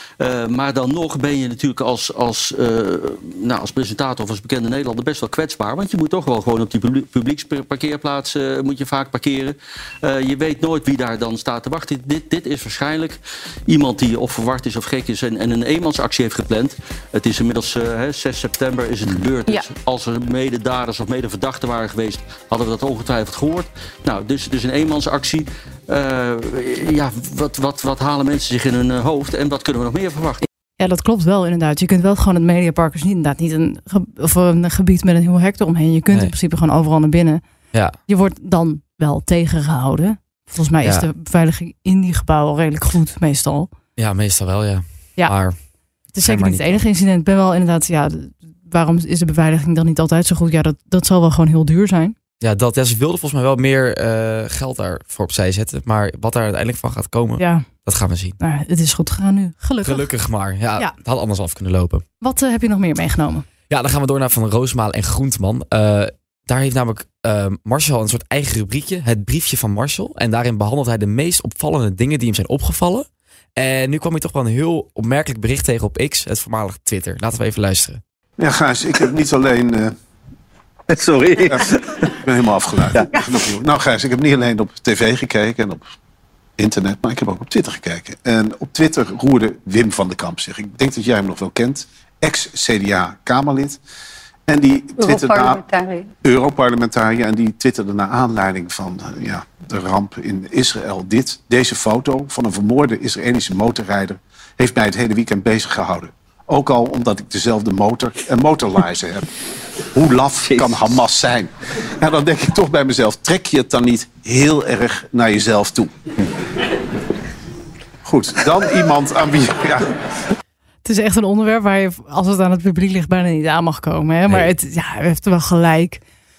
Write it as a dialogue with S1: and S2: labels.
S1: Eh, maar dan nog ben je natuurlijk als, als, eh, nou, als presentator of als bekende Nederlander best wel kwetsbaar. Want je moet toch wel gewoon op die publie- publieksparkeerplaats eh, moet je vaak parkeren. Je weet nooit wie daar dan staat te wachten. Dit, dit is waarschijnlijk iemand die of verward is of gek is en, en een eenmansactie heeft gepland. Het is inmiddels hè, 6 september is het gebeurd. Dus
S2: Ja.
S1: als er mededaders of medeverdachten waren geweest, hadden we dat ongetwijfeld gehoord. Nou, dus, dus een eenmansactie. Eh, ja, wat, wat, wat halen mensen zich in hun eh, hoofd en wat kunnen we nog meer verwachten?
S3: Ja, dat klopt wel inderdaad. Je kunt wel gewoon het Mediapark is niet inderdaad niet een, ge- of een gebied met een heel hek eromheen. Je kunt
S4: Nee.
S3: in principe gewoon overal naar binnen.
S4: Ja,
S3: Je wordt dan wel tegengehouden. Volgens mij is de beveiliging in die gebouwen redelijk goed meestal.
S4: ja meestal wel, ja.
S3: Ja.
S4: Maar
S3: Het is zeker niet het enige incident. Ik ben wel inderdaad, ja, waarom is de beveiliging dan niet altijd zo goed? Ja, dat, dat zal wel gewoon heel duur zijn.
S4: Ja, dat, ja, ze wilden volgens mij wel meer eh, geld daarvoor opzij zetten. Maar wat daar uiteindelijk van gaat komen,
S3: Ja,
S4: dat gaan we zien.
S3: nou, het is goed gegaan nu. Gelukkig.
S4: Gelukkig maar. Ja,
S3: Ja.
S4: het had anders af kunnen lopen.
S3: Wat eh, heb je nog meer meegenomen?
S4: Ja, dan gaan we door naar Van Roosmalen en Groentman. Eh, daar heeft namelijk eh, Marcel een soort eigen rubriekje. Het briefje van Marcel. En daarin behandelt hij de meest opvallende dingen die hem zijn opgevallen. En nu kwam hij toch wel een heel opmerkelijk bericht tegen op X, het voormalig Twitter. Laten we even luisteren.
S5: Ja, Gijs, ik heb niet alleen.
S6: Sorry.
S5: ja, ik ben helemaal afgeleid. Genoeg, Nou, Gijs, ik heb niet alleen op tv gekeken en op internet, maar ik heb ook op Twitter gekeken. En op Twitter roerde Wim van den Kamp zich. Ik denk dat jij hem nog wel kent. Ex-CDA-Kamerlid. En die twitterde
S7: Europarlementariër.
S5: Europarlementariër. En die twitterde naar aanleiding van eh, ja, de ramp in Israël dit. Deze foto van een vermoorde Israëlische motorrijder heeft mij het hele weekend bezig gehouden. Ook al omdat ik dezelfde motor en motorlaarzen heb. Hoe laf kan Hamas zijn? Ja, dan denk ik toch bij mezelf, trek je het dan niet heel erg naar jezelf toe? Goed, dan iemand aan wie... Ja,
S3: Het is echt een onderwerp waar je, als het aan het publiek ligt, bijna niet aan mag komen. Hè? Maar
S4: Nee.
S3: het, ja, hij heeft wel gelijk.